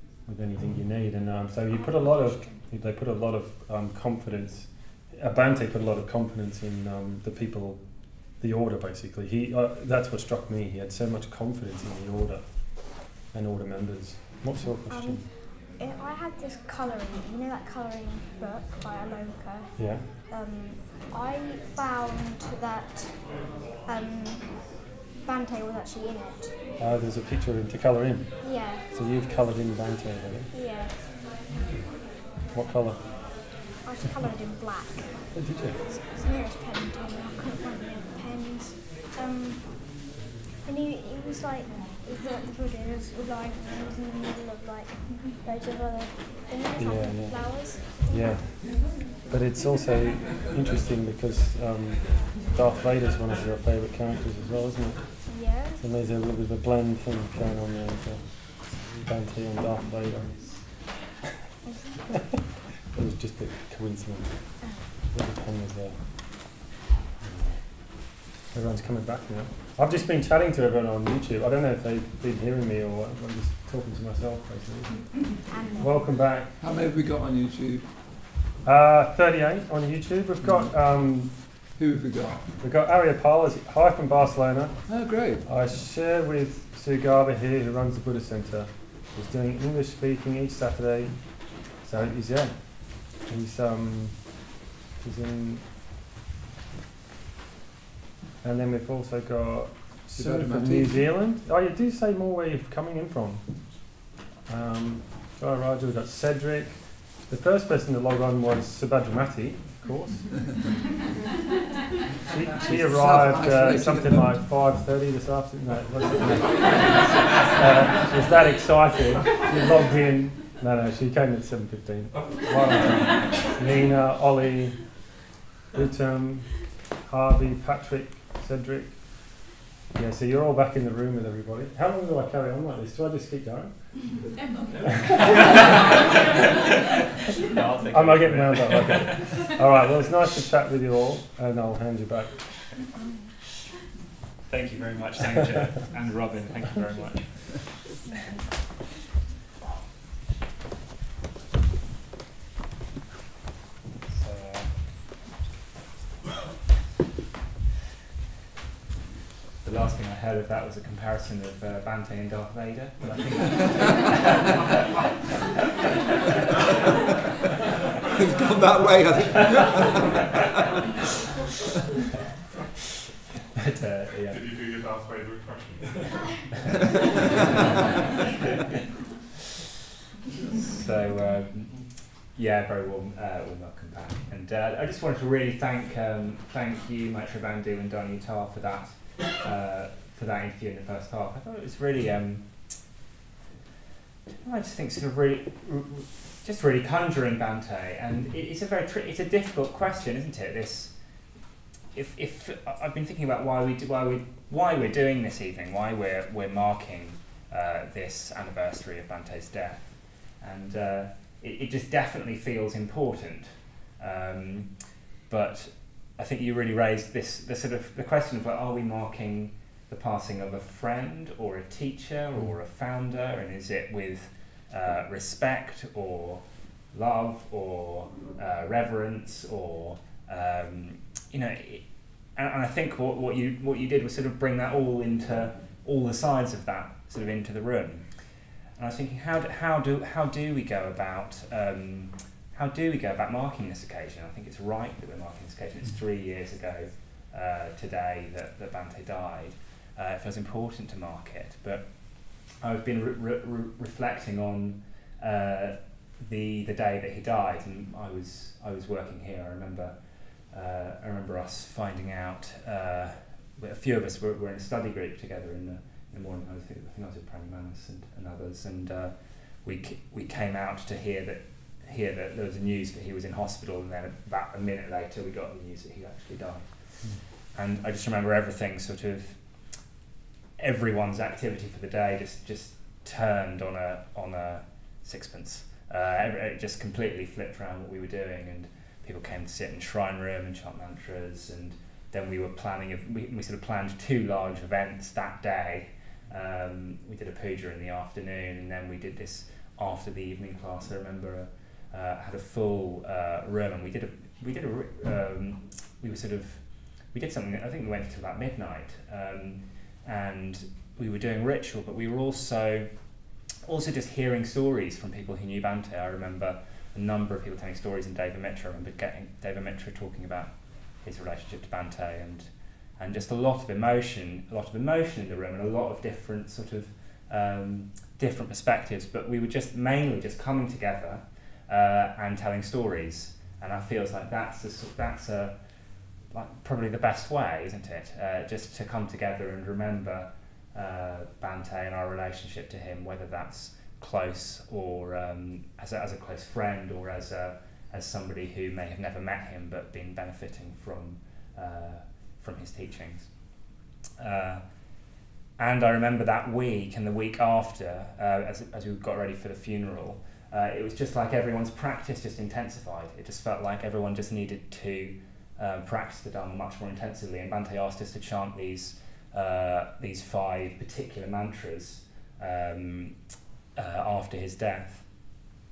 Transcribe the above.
with anything you need. And um, so he put a lot of, they put a lot of um, confidence Abante put a lot of confidence in um, the people, the order basically. He uh, that's what struck me. He had so much confidence in the order and order members. What's your question? Um, I had this colouring, you know that colouring book by Aloka? Yeah. Um, I found that um, Bhante was actually in it. Uh, there's a picture of him to colour in. Yeah. So you've coloured in Bhante, have you? Yeah. What colour? I just coloured in black. Oh, did you? It's, nearest pen. I couldn't find any pens. Um, and he, he was like, he was like the Buddha was and was in the middle of like loads of other things, yeah, like yeah. flowers. Yeah. But it's also interesting because um, Darth Vader is one of your favourite characters as well, isn't it? Yeah. So there's a little bit of a blend thing going on there with uh, Bhante and Darth Vader. It was just a coincidence. The pen was there. Everyone's coming back now. I've just been chatting to everyone on YouTube. I don't know if they've been hearing me or I'm just talking to myself basically. Welcome back. How many have we got on YouTube? Uh, 38 on YouTube. We've got um, Who have we got? we've got Arya Palas. Hi from Barcelona. Oh, great. I share with Sue Garber here, who runs the Buddha Centre. He's doing English speaking each Saturday So he's yeah, he's um, he's in, and then we've also got Sue from. New Zealand. Oh, you do say more where you're coming in from. Um, Jai Raja, we've got Cedric. The first person to log on was Subhadramati, course. she, she arrived uh, something like 5.30 this afternoon. No, uh, she was that excited. She logged in. No, no, she came at 7.15. Right on. Nina, Ollie, Utam, Harvey, Patrick, Cedric. Yeah, so you're all back in the room with everybody. How long do I carry on like this? Do I just keep going? Am I getting round up? Okay. All right. Well, it's nice to chat with you all, and I'll hand you back. Thank you very much, Sandra and Robin. Thank you very much. So, uh, the last thing I heard of that was a comparison of uh, Bhante and Darth Vader. But I think it's gone that way, I think. but, uh, yeah. Did you do your Darth Vader impression? So um, yeah, very warm, uh, warm welcome back. And uh, I just wanted to really thank um, thank you, Maitreyabandhu and Donny Uttar for that uh, for that interview in the first half. I thought it was really um, I just think sort of really just really conjuring Bhante, and it's a very it's a difficult question, isn't it? This if if I've been thinking about why we do, why we why we're doing this evening, why we're we're marking uh, this anniversary of Bhante's death, and uh, it, it just definitely feels important. Um, but I think you really raised this the sort of the question of like, are we marking the passing of a friend or a teacher or a founder, and is it with uh, respect or love or uh, reverence or um, you know, it, and, and I think what, what you what you did was sort of bring that all into all the sides of that sort of into the room. And I was thinking, how do, how do how do we go about um, how do we go about marking this occasion? I think it's right that we're marking this occasion. It's three years ago uh, today that, that Bhante died. Uh, it feels important to mark it, but I've been re- re- re- reflecting on uh, the the day that he died, and I was I was working here. I remember uh, I remember us finding out. Uh, a few of us were, were in a study group together in the, in the morning. I think, I think I was with Pranny Manis and, and others, and uh, we we came out to hear that hear that there was news that he was in hospital, and then about a minute later we got the news that he actually died. And I just remember everything sort of everyone's activity for the day just just turned on a on a sixpence. Uh, it just completely flipped around what we were doing, and people came to sit in shrine room and chant mantras, and then we were planning. A, we, we sort of planned two large events that day. Um, we did a puja in the afternoon, and then we did this after the evening class. I remember uh, had a full uh, room, and we did a we did a um, we were sort of we did something. I think we went until about midnight, um, and we were doing ritual, but we were also also just hearing stories from people who knew Bhante. I remember a number of people telling stories, and Devamitra. I remember getting Devamitra talking about his relationship to Bhante, and and just a lot of emotion, a lot of emotion in the room, and a lot of different sort of um, different perspectives. But we were just mainly just coming together uh, and telling stories, and I feels like that's a, that's a like probably the best way, isn't it? Uh, just to come together and remember uh, Bhante and our relationship to him, whether that's close or um, as, a, as a close friend or as a, as somebody who may have never met him but been benefiting from uh, from his teachings. Uh, and I remember that week and the week after, uh, as, as we got ready for the funeral, uh, it was just like everyone's practice just intensified. It just felt like everyone just needed to um, practice the Dharma much more intensively. And Bhante asked us to chant these uh, these five particular mantras um, uh, after his death.